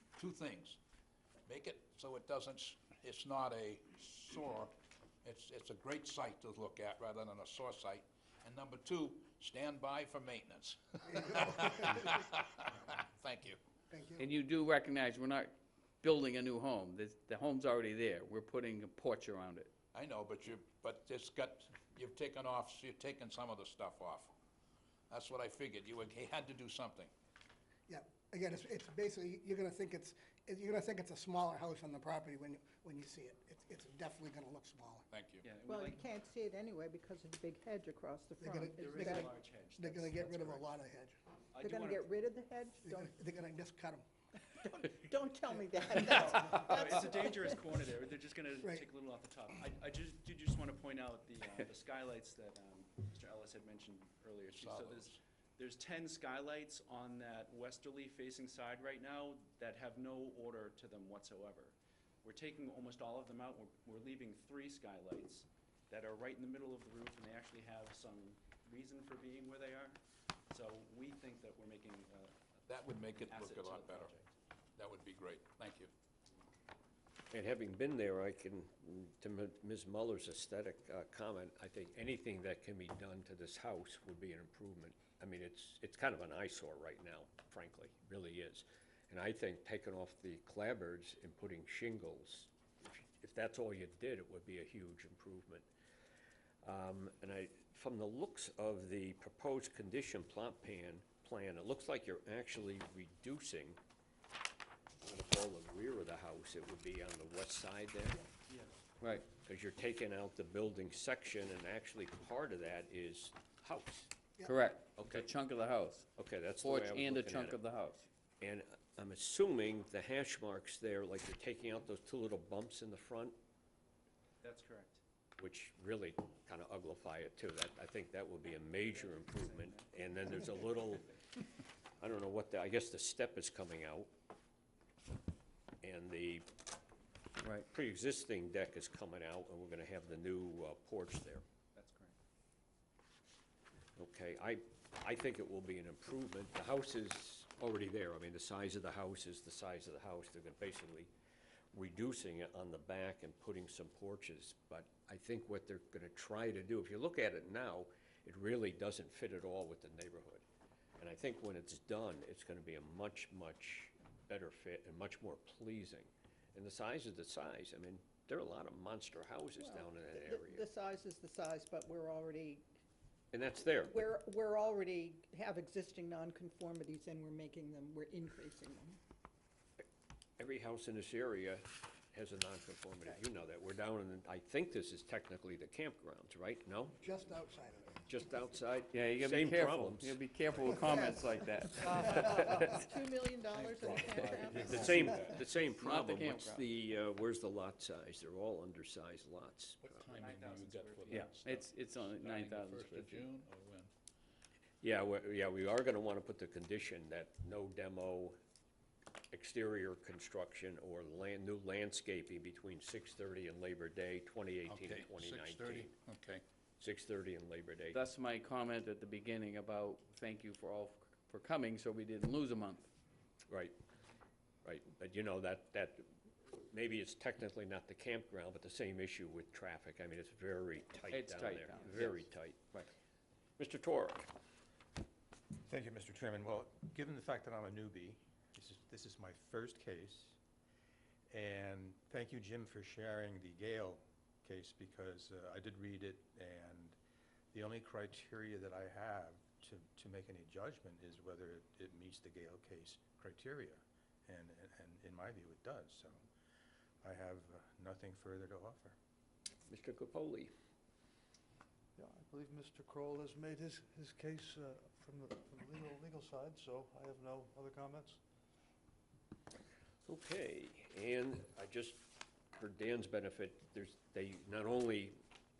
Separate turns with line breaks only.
two things. Make it so it doesn't, s- it's not a sore, it's, it's a great site to look at rather than a sore site. And number two, stand by for maintenance. Thank you.
Thank you.
And you do recognize we're not building a new home. This- The home's already there. We're putting a porch around it.
I know, but you, but it's got, you've taken off, you've taken some of the stuff off. That's what I figured, you would- he had to do something.
Yeah, again, it's, it's basically, you're gonna think it's, you're gonna think it's a smaller house on the property when, you when you see it. It's, it's definitely gonna look smaller.
Thank you.
Well, you can't see it anyway because of the big hedge across the
They're
front.
gonna,
It's
they're
better-
gonna,
large hedge,
they're gonna
that's-
get
that's
rid of a lot
correct.
of hedge.
I
They're
do
gonna
wanna-
get rid of the hedge?
They're
Don't,
gonna, they're gonna just cut them.
don't tell me that, no.
No, It's a dangerous corner there, they're just gonna
Right.
take a little off the top. I, I just, did just wanna point out the, uh, the skylights that, um, Mr. Ellis had mentioned earlier. too. So there's, there's ten skylights on that westerly facing side right now that have no order to them whatsoever. We're taking almost all of them out, we're, we're leaving three skylights that are right in the middle of the roof, and they actually have some reason for being where they are. So we think that we're making, uh,
That would make it look a
Asset to
lot
the
better.
project.
That would be great, thank you.
And having been there, I can, to M- Ms. Muller's aesthetic uh, comment, I think anything that can be done to this house would be an improvement. I mean, it's, it's kind of an eyesore right now, frankly, really is. And I think taking off the clapboards and putting shingles, if- if that's all you did, it would be a huge improvement. Um, And I, from the looks of the proposed condition plot plan, plan, it looks like you're actually reducing on the whole, the rear of the house, it would be on the west side there.
Right.
Because you're taking out the building section, and actually part of that is house.
Correct.
Okay.
A chunk of the house.
Okay, that's the way I
Porch
was
and a
looking at
chunk
it.
of the house.
And I'm assuming the hash marks there, like you're taking out those two little bumps in the front,
that's correct.
which really kind of uglify it too. That, I think that will be a major improvement. And then there's a little, I don't know what the, I guess the step is coming out. And the
Right.
pre-existing deck is coming out, and we're gonna have the new uh, porch there.
That's correct.
Okay, I, I think it will be an improvement. The house is already there. I mean, the size of the house is the size of the house. They're gonna basically reducing it on the back and putting some porches. But I think what they're gonna try to do, if you look at it now, it really doesn't fit at all with the neighborhood. And I think when it's done, it's gonna be a much, much better fit and much more pleasing. And the size is the size. I mean, there are a lot of monster houses down in that
The- The
area.
size is the size, but we're already,
And that's there.
we're, we're already have existing nonconformities and we're making them, we're increasing them.
every house in this area has a nonconformity. You know that. We're down in, I think this is technically the campgrounds, right? No?
Just outside of it.
Just outside?
Yeah, you gotta be
Same
careful.
problems.
You gotta be careful with comments like that.
Two million dollars in a campground?
The same, the same
the
problem. What's
campground.
the, uh, where's the lot size? They're all undersized lots.
What timing do you
9,000
got
square
for
feet.
Yeah,
that stuff?
it's, it's only
Starting
nine
the
thousand
first
square
of
feet.
June or when?
Yeah, we- yeah, we are gonna wanna put the condition that no demo, exterior construction, or land, new landscaping between six-thirty and Labor Day, twenty eighteen
Okay,
and twenty nineteen.
six thirty, okay.
Six-thirty and Labor Day.
That's my comment at the beginning about thank you for all for coming, so we didn't lose a month.
Right, right, but you know, that, that, maybe it's technically not the campground, but the same issue with traffic, I mean, it's very tight
It's
down there.
tight down,
Very tight. Right. Mr. Torek,
Thank you, Mr. Chairman. Well, given the fact that I'm a newbie, this is, this is my first case, and thank you, Jim, for sharing the Gale case, because uh, I did read it, and the only criteria that I have to, to make any judgment is whether it- it meets the Gale case criteria, and, and- and in my view, it does, so I have uh, nothing further to offer.
Mr. Capoli,
Yeah, I believe Mr. Kroll has made his, his case uh, from the from the legal, legal side, so I have no other comments.
okay, and I just, for Dan's benefit, there's, they not only,